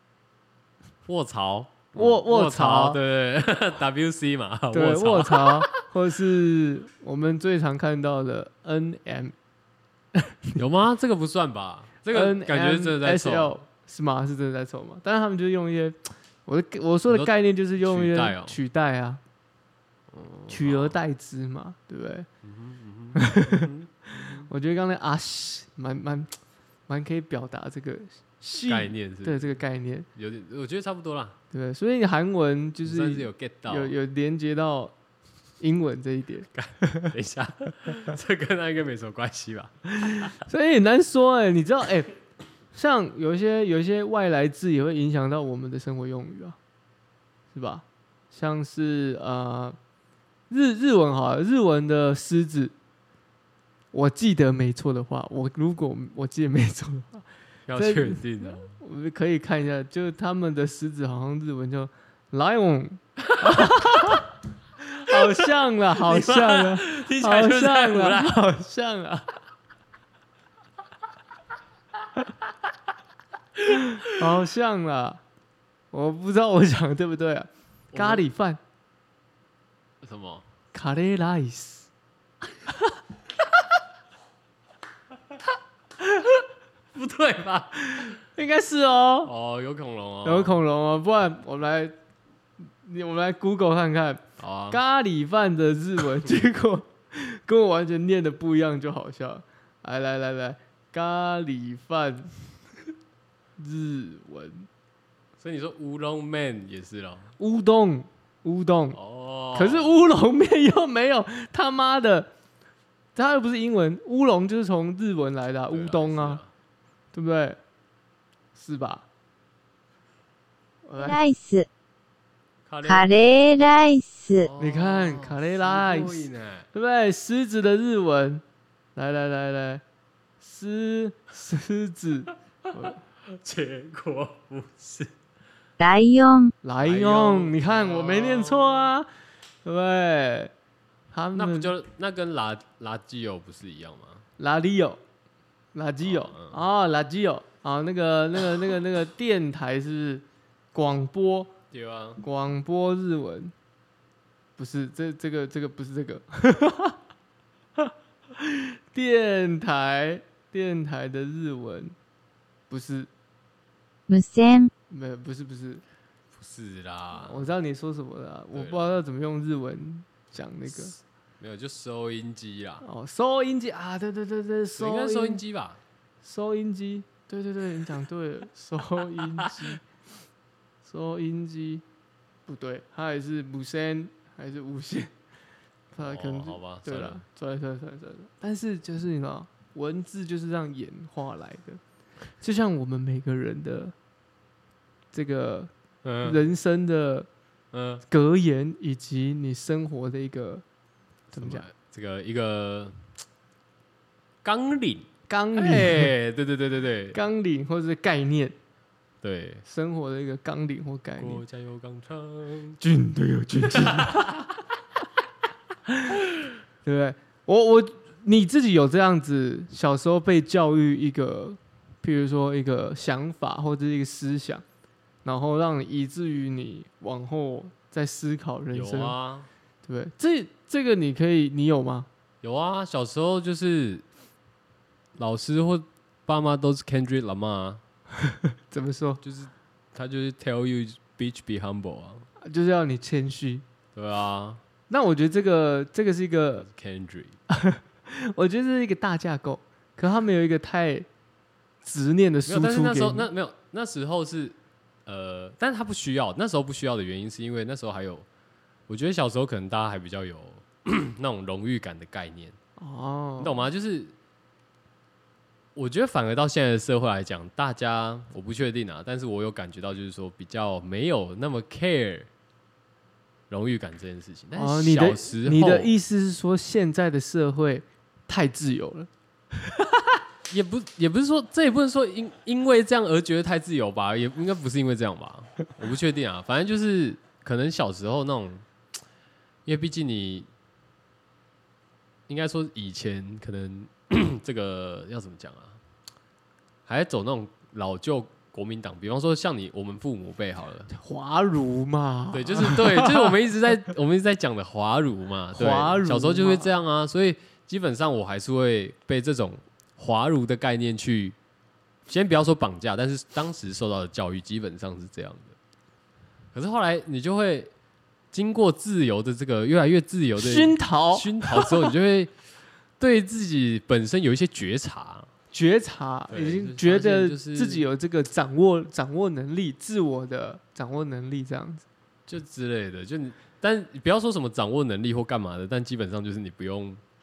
卧槽，嗯卧卧槽，槽对对 对，WC 嘛，对，啊槽卧槽，或是我们最常看到的 N M 有吗？这个不算吧？这个 N 感觉是真的在凑 L 是吗？是真的在凑吗？但是他们就用一些我的我说你的说概念，就是用取一代些哦取代啊，取而代之嘛，对不对？嗯 我觉得刚才啊西蛮蛮蛮可以表达这个戏概念是不是对这个概念，有点，我觉得差不多啦，对不对？所以韩文就算是是有 get 到。有有连接到英文这一点，等一下， 这跟那应该没什么关系吧？所以很难说哎、你知道哎、像有一些有一些外来字也会影响到我们的生活用语啊，是吧？像是呃日日文好了，日文的狮子，我记得没错的话，我如果我记得没错的话，要这确定哦。我们可以看一下，就他们的狮子好像日文叫 lion，好像了，好像了。听起好来就是在像胡啊，乱。好像啊，啊 好像啦，我不知道我讲的对不对啊？我们咖喱饭，什么？咖喱 rice，不对吧？应该是哦。哦，有恐龙哦，有恐龙哦，不然我们来，你我们来 Google 看看好啊。咖喱饭的日文， 结果跟我完全念的不一样，就好笑。来来来来，咖喱饭日文。所以你说乌龙 man 也是咯。乌冬，乌冬。哦，可是乌龙面又没有 他妈的，它又不是英文，乌龙就是从日文来的啊、对乌冬啊，是对不对？是吧？我来ライス、啊卡列カレーライス、哦你看卡列拉すごい呢对不对？狮子的日文，来来来来，狮狮子，结果不是。ライオン、来哎呦用，你看我没念错啊，对不对？他们哦那不就那跟垃垃圾油不是一样吗？拉里有，拉基有嗯啊，拉基有啊，那个那个那个那 个电台是不是广播对啊，广播日文，不是这这个这个不是这个， 电台电台的日文不是無線、没有不是不是不是啦，我知道你说什么了，我对不知道要怎么用日文讲那个没有就收音机啦，哦，收音机啊，对对对对，收应该是收音音机吧？收音机，对对对，你讲对了，收音机，收音机，不对，它还是无线还是无线，它可能哦就、好吧对算了了，算了算了算了算了，但是就是你知道，文字就是这样演化来的，就像我们每个人的这个嗯人生的嗯，格言，以及你生活的一个怎怎么讲？这个一个纲领，纲领、哎，对对对对对纲领或者是概念，对，生活的一个纲领或概念国。家有钢厂，军队有军纪，对不对？我我你自己有这样子小时候被教育一个，譬如说一个想法或者是一个思想，然后让你以至于你往后在思考人有生，啊对不对？这这个你可以，你有吗？有啊，小时候就是老师或爸妈都是 Kendrick Lamar，啊怎么说？就是他就是 tell you bitch be humble 啊，就是要你谦虚。对啊那我觉得这个这个是一个， ，Kendrick，我觉得这是一个大架构，可他没有一个太执念的没输有，但是出那给时候你那没有，那时候是呃，但是他不需要，那时候不需要的原因是因为那时候还有，我觉得小时候可能大家还比较有 那种荣誉感的概念，哦，你懂吗？就是我觉得反而到现在的社会来讲，大家我不确定啊，但是我有感觉到就是说比较没有那么 care 荣誉感这件事情。但哦，是你小的时候，你的意思是说，现在的社会太自由了？也不也不是说这也不能说因因为这样而觉得太自由吧，也应该不是因为这样吧，我不确定啊。反正就是可能小时候那种，因为毕竟你应该说以前可能 这个要怎么讲啊，还走那种老旧国民党，比方说像你我们父母辈好了，华儒 嘛，对，就是对，就是我们一直在 我们一直在讲的华儒嘛，对，华儒小时候就会嘛这样啊，所以基本上我还是会被这种华儒的概念去，先不要说绑架，但是当时受到的教育基本上是这样的。可是后来你就会经过自由的这个越来越自由的熏陶、熏陶之后，你就会对自己本身有一些觉察，觉察，对已就是经觉发现得就是自己有这个掌握、掌握能力、自我的掌握能力这样子。就之类的，就你。但不要说什么掌握能力或干嘛的，但基本上就是你不用